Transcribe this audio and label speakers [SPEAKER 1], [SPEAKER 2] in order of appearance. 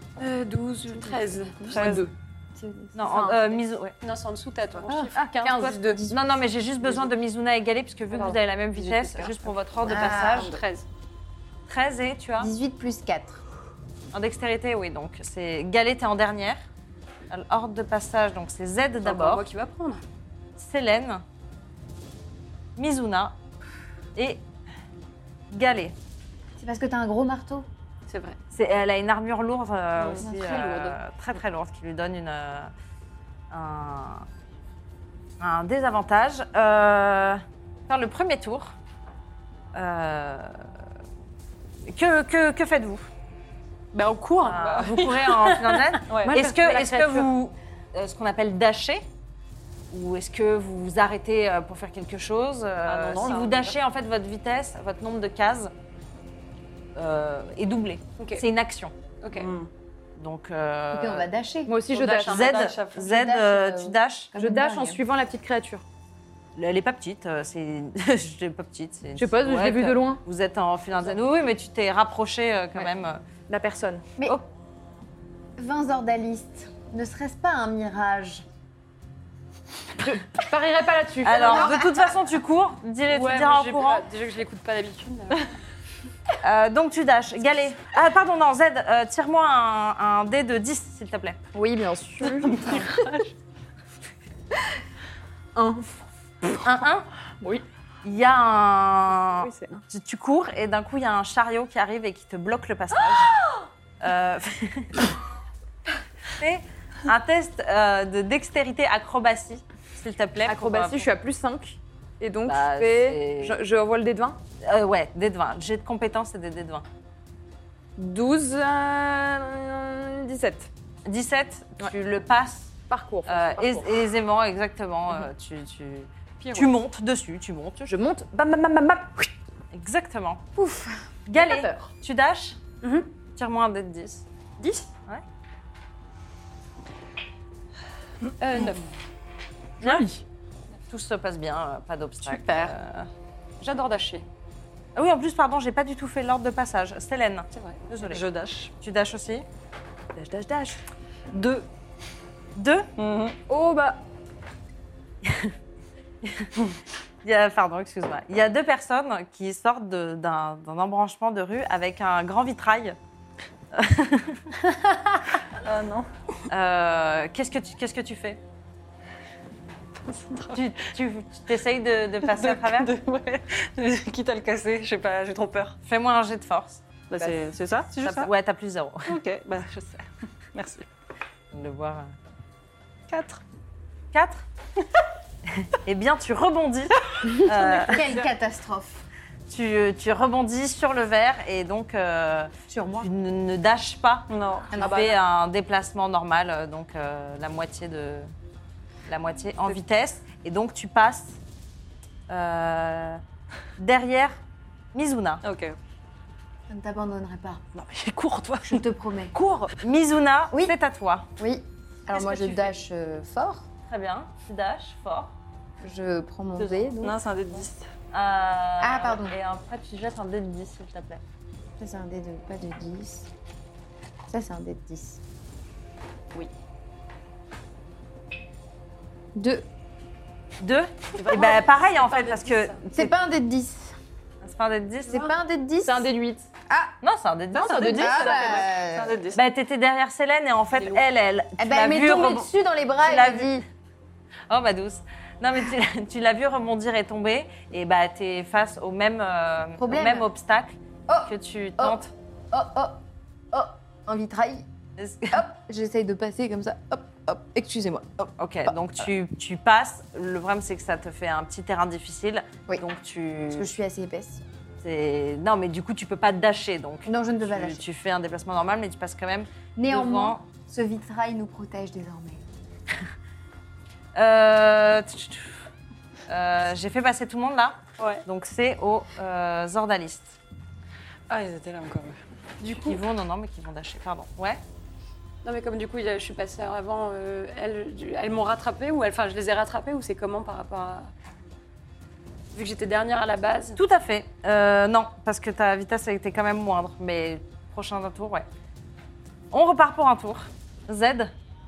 [SPEAKER 1] Euh, 12, 13.
[SPEAKER 2] 13. Non, en- euh, Mizu- ouais.
[SPEAKER 1] Non, c'est en dessous, t'as ton
[SPEAKER 3] Ah.
[SPEAKER 1] chiffre.
[SPEAKER 2] 15, plus deux. Non, non, mais j'ai juste besoin de Mizuna et Galet, puisque vu que vous avez la même vitesse, juste pour votre ordre de
[SPEAKER 4] Ah.
[SPEAKER 2] passage.
[SPEAKER 1] 13.
[SPEAKER 2] 13 et tu as
[SPEAKER 4] 18 plus 4.
[SPEAKER 2] En dextérité, oui, donc c'est Galet, t'es en dernière. Alors, Ordre de passage, donc c'est Z
[SPEAKER 1] D'abord.
[SPEAKER 2] d'abord.
[SPEAKER 1] Moi qui va prendre.
[SPEAKER 2] Célène, Mizuna et Galé.
[SPEAKER 4] C'est parce que t'as un gros marteau.
[SPEAKER 3] C'est vrai.
[SPEAKER 2] C'est- Elle a une armure lourde euh,
[SPEAKER 3] Ouais,
[SPEAKER 2] aussi,
[SPEAKER 3] très
[SPEAKER 2] euh,
[SPEAKER 3] lourde.
[SPEAKER 2] très très lourde, qui lui donne une, euh, un, un désavantage. Euh, faire le premier tour. Euh, que que, que faites-vous
[SPEAKER 3] Ben, on court.
[SPEAKER 2] Euh, Vous courez en finlandais
[SPEAKER 3] Ouais.
[SPEAKER 5] Moi, je
[SPEAKER 2] Est-ce
[SPEAKER 5] reste
[SPEAKER 2] que,
[SPEAKER 5] la
[SPEAKER 2] est ce que
[SPEAKER 5] créature.
[SPEAKER 2] vous, euh, ce qu'on appelle dasher, ou est-ce que vous vous arrêtez euh, pour faire quelque chose euh,
[SPEAKER 3] Ah non, non,
[SPEAKER 2] Si
[SPEAKER 3] là,
[SPEAKER 2] vous
[SPEAKER 3] on
[SPEAKER 2] dashez, en fait, votre vitesse, votre nombre de cases euh, est doublé.
[SPEAKER 3] Ok.
[SPEAKER 2] C'est une action.
[SPEAKER 3] Ok.
[SPEAKER 1] Mm.
[SPEAKER 2] Donc, euh,
[SPEAKER 4] Ok, on va dasher.
[SPEAKER 5] Moi aussi, je
[SPEAKER 3] On dash
[SPEAKER 5] dash. hein.
[SPEAKER 3] un
[SPEAKER 2] Z,
[SPEAKER 3] dash à chaque fois.
[SPEAKER 2] Z,
[SPEAKER 4] Tu dashes,
[SPEAKER 2] euh,
[SPEAKER 4] euh,
[SPEAKER 2] tu dashes.
[SPEAKER 4] Comme
[SPEAKER 5] Je
[SPEAKER 4] une
[SPEAKER 5] dash en
[SPEAKER 4] dingue.
[SPEAKER 5] suivant la petite créature.
[SPEAKER 2] Elle est pas petite, euh, c'est, je l'ai pas petite. c'est une
[SPEAKER 5] Je sais pas, je l'ai
[SPEAKER 2] silhouette.
[SPEAKER 5] vue de loin.
[SPEAKER 2] Vous êtes en finlandais. Oui, oui, mais tu t'es rapproché euh, quand
[SPEAKER 5] Ouais.
[SPEAKER 2] même.
[SPEAKER 5] La personne.
[SPEAKER 4] 20 ordalistes, ne serait-ce pas un mirage
[SPEAKER 5] Je parierais pas là-dessus.
[SPEAKER 2] Alors, de toute façon, tu cours. Dis-le, tu
[SPEAKER 3] Ouais,
[SPEAKER 2] diras
[SPEAKER 3] moi,
[SPEAKER 2] en
[SPEAKER 3] j'ai
[SPEAKER 2] courant.
[SPEAKER 3] pas- déjà que je l'écoute pas d'habitude.
[SPEAKER 2] Euh, donc tu dashes. Galet. Ah, pardon, non, Z, euh, tire-moi un, un dé de 10, s'il te plaît.
[SPEAKER 5] Oui, bien sûr.
[SPEAKER 2] Un 1
[SPEAKER 5] Oui.
[SPEAKER 2] Il y a un.
[SPEAKER 6] Oui, c'est un.
[SPEAKER 2] Tu, tu cours et d'un coup, il y a un chariot qui arrive et qui te bloque le passage. Euh, Fais un test euh, de dextérité acrobatie, s'il te plaît. pour,
[SPEAKER 5] Acrobatie, je suis à plus 5. Et donc,
[SPEAKER 2] Bah,
[SPEAKER 5] je fais.
[SPEAKER 2] c'est-
[SPEAKER 5] Je, je envoie le dé de 20.
[SPEAKER 2] euh, euh, ouais, dé de 20. J'ai de compétences et des dés de 20.
[SPEAKER 5] 12, euh, 17.
[SPEAKER 2] 17, tu le passes
[SPEAKER 5] Parcours.
[SPEAKER 2] euh,
[SPEAKER 5] parcours. Mhm.
[SPEAKER 2] ais- aisément, exactement. euh, tu, tu,
[SPEAKER 3] Pire,
[SPEAKER 2] tu montes dessus, tu montes.
[SPEAKER 5] Je monte. Bam, bam, bam, bam, bam.
[SPEAKER 2] Exactement.
[SPEAKER 5] Pouf.
[SPEAKER 2] Galet.
[SPEAKER 5] Pas peur.
[SPEAKER 2] Tu dashes
[SPEAKER 5] Mhm.
[SPEAKER 2] Tire-moi un dé de 10.
[SPEAKER 3] 10
[SPEAKER 2] Ouais.
[SPEAKER 3] Euh, 9.
[SPEAKER 2] Tout se passe bien, euh, pas d'obstacle.
[SPEAKER 3] Super. J'adore dasher.
[SPEAKER 2] Ah oui, en plus, pardon, j'ai pas du tout fait l'ordre de passage. Célène,
[SPEAKER 3] C'est vrai.
[SPEAKER 2] désolée.
[SPEAKER 1] Je dash.
[SPEAKER 2] Tu dashes aussi
[SPEAKER 5] Dash, dash, dash.
[SPEAKER 2] 2. 2
[SPEAKER 1] Mhm.
[SPEAKER 5] Oh, bah.
[SPEAKER 2] Il y a, pardon, excuse-moi. Il y a deux personnes qui sortent de- d'un d'un embranchement de rue avec un grand vitrail.
[SPEAKER 7] Ah non.
[SPEAKER 2] Euh, Qu'est-ce que tu qu'est-ce que tu fais Tu tu- tu t'essayes de, de passer à travers
[SPEAKER 1] De- ouais. Quitte à le casser, je sais pas, j'ai trop peur.
[SPEAKER 2] Fais-moi un jet de force.
[SPEAKER 1] Bah, c'est c'est ça C'est juste
[SPEAKER 2] T'as-
[SPEAKER 1] ça
[SPEAKER 2] Ouais, t'as plus zéro.
[SPEAKER 1] Ok, bah je sais. Merci.
[SPEAKER 2] De voir. euh.
[SPEAKER 1] 4.
[SPEAKER 2] 4 Eh bien, tu rebondis. Euh,
[SPEAKER 4] Quelle catastrophe
[SPEAKER 2] tu, tu rebondis sur le verre et donc euh,
[SPEAKER 7] Sur moi.
[SPEAKER 2] tu ne, ne dashes pas.
[SPEAKER 1] Non.
[SPEAKER 4] Ah
[SPEAKER 2] Tu fais
[SPEAKER 4] bah.
[SPEAKER 2] un déplacement normal, euh, donc euh, la moitié de la moitié en vitesse. Et donc tu passes euh, derrière Mizuna.
[SPEAKER 1] Ok.
[SPEAKER 4] Je ne t'abandonnerai pas,
[SPEAKER 1] Non mais cours toi.
[SPEAKER 4] je te promets.
[SPEAKER 2] Cours Mizuna,
[SPEAKER 4] Oui.
[SPEAKER 2] c'est à toi.
[SPEAKER 4] Oui. Alors
[SPEAKER 2] Qu'est-ce
[SPEAKER 4] moi
[SPEAKER 2] que
[SPEAKER 4] je
[SPEAKER 2] tu fais
[SPEAKER 4] dash euh, fort.
[SPEAKER 2] Très bien, tu dashes fort.
[SPEAKER 4] Je prends mon
[SPEAKER 2] Deux
[SPEAKER 4] dé. donc.
[SPEAKER 1] Non, c'est un dé de 10.
[SPEAKER 2] ah,
[SPEAKER 4] pardon.
[SPEAKER 2] Et après, tu jettes un dé de 10, s'il te plaît.
[SPEAKER 4] Ça c'est un dé de pas de 10. Ça c'est un dé de 10.
[SPEAKER 2] Oui.
[SPEAKER 4] 2.
[SPEAKER 2] Deux Et ben pareil en fait, parce que.
[SPEAKER 4] C'est pas un dé de 10.
[SPEAKER 2] C'est pas un dé de 10
[SPEAKER 4] C'est pas un dé de 10.
[SPEAKER 5] C'est un dé de 8.
[SPEAKER 2] Non, c'est un dé de 10.
[SPEAKER 5] Non, c'est un dé de 10.
[SPEAKER 4] Ah,
[SPEAKER 5] ça fait-
[SPEAKER 1] C'est
[SPEAKER 4] bah...
[SPEAKER 1] un dé de 10.
[SPEAKER 2] Bah, t'étais derrière Célène et en fait, elle, elle.
[SPEAKER 4] Eh
[SPEAKER 2] tu
[SPEAKER 4] ben,
[SPEAKER 2] l'as
[SPEAKER 4] elle m'est
[SPEAKER 2] vu
[SPEAKER 4] tombée
[SPEAKER 2] rebon-
[SPEAKER 4] dessus dans les bras,
[SPEAKER 2] Tu
[SPEAKER 4] elle
[SPEAKER 2] l'as
[SPEAKER 4] m'a dit.
[SPEAKER 2] Oh, ma douce. Non, mais tu, l'as- tu l'as vu rebondir et tomber. Et bah, t'es face au même, euh, au
[SPEAKER 4] Problème.
[SPEAKER 2] même obstacle
[SPEAKER 4] Oh.
[SPEAKER 2] que tu tentes.
[SPEAKER 4] Oh, oh, oh, un vitrail.
[SPEAKER 2] Est-ce que-
[SPEAKER 4] Hop, j'essaye de passer comme ça. Hop, hop, excusez-moi. Hop.
[SPEAKER 2] Ok, donc
[SPEAKER 4] euh.
[SPEAKER 2] tu, tu passes. Le problème, c'est que ça te fait un petit terrain difficile.
[SPEAKER 4] Oui.
[SPEAKER 2] Donc tu.
[SPEAKER 4] Parce que je suis assez épaisse.
[SPEAKER 2] c'est- Non, mais du coup, tu peux pas dasher. Donc
[SPEAKER 4] Non, je ne peux pas
[SPEAKER 2] tu-
[SPEAKER 4] lâcher.
[SPEAKER 2] tu fais un déplacement normal, mais tu passes quand même.
[SPEAKER 4] Néanmoins,
[SPEAKER 2] devant.
[SPEAKER 4] ce vitrail nous protège désormais.
[SPEAKER 2] Euh, tch, tch, tch. Euh, J'ai fait passer tout le monde là.
[SPEAKER 1] Ouais.
[SPEAKER 2] Donc c'est aux euh, ordalistes.
[SPEAKER 1] Ah, ils étaient là encore.
[SPEAKER 3] Du
[SPEAKER 2] Qui
[SPEAKER 3] coup,
[SPEAKER 2] vont, non, non, mais qui vont dasher. Pardon. Ouais.
[SPEAKER 3] non mais comme du coup, il y a- je suis passée avant, euh, elles, elles m'ont rattrapée ou elles- enfin, je les ai rattrapées ou c'est comment par rapport à. Vu que j'étais dernière à la base.
[SPEAKER 2] Tout à fait. Euh, non, parce que ta vitesse a été quand même moindre. Mais prochain tour, ouais. On repart pour un tour. Z.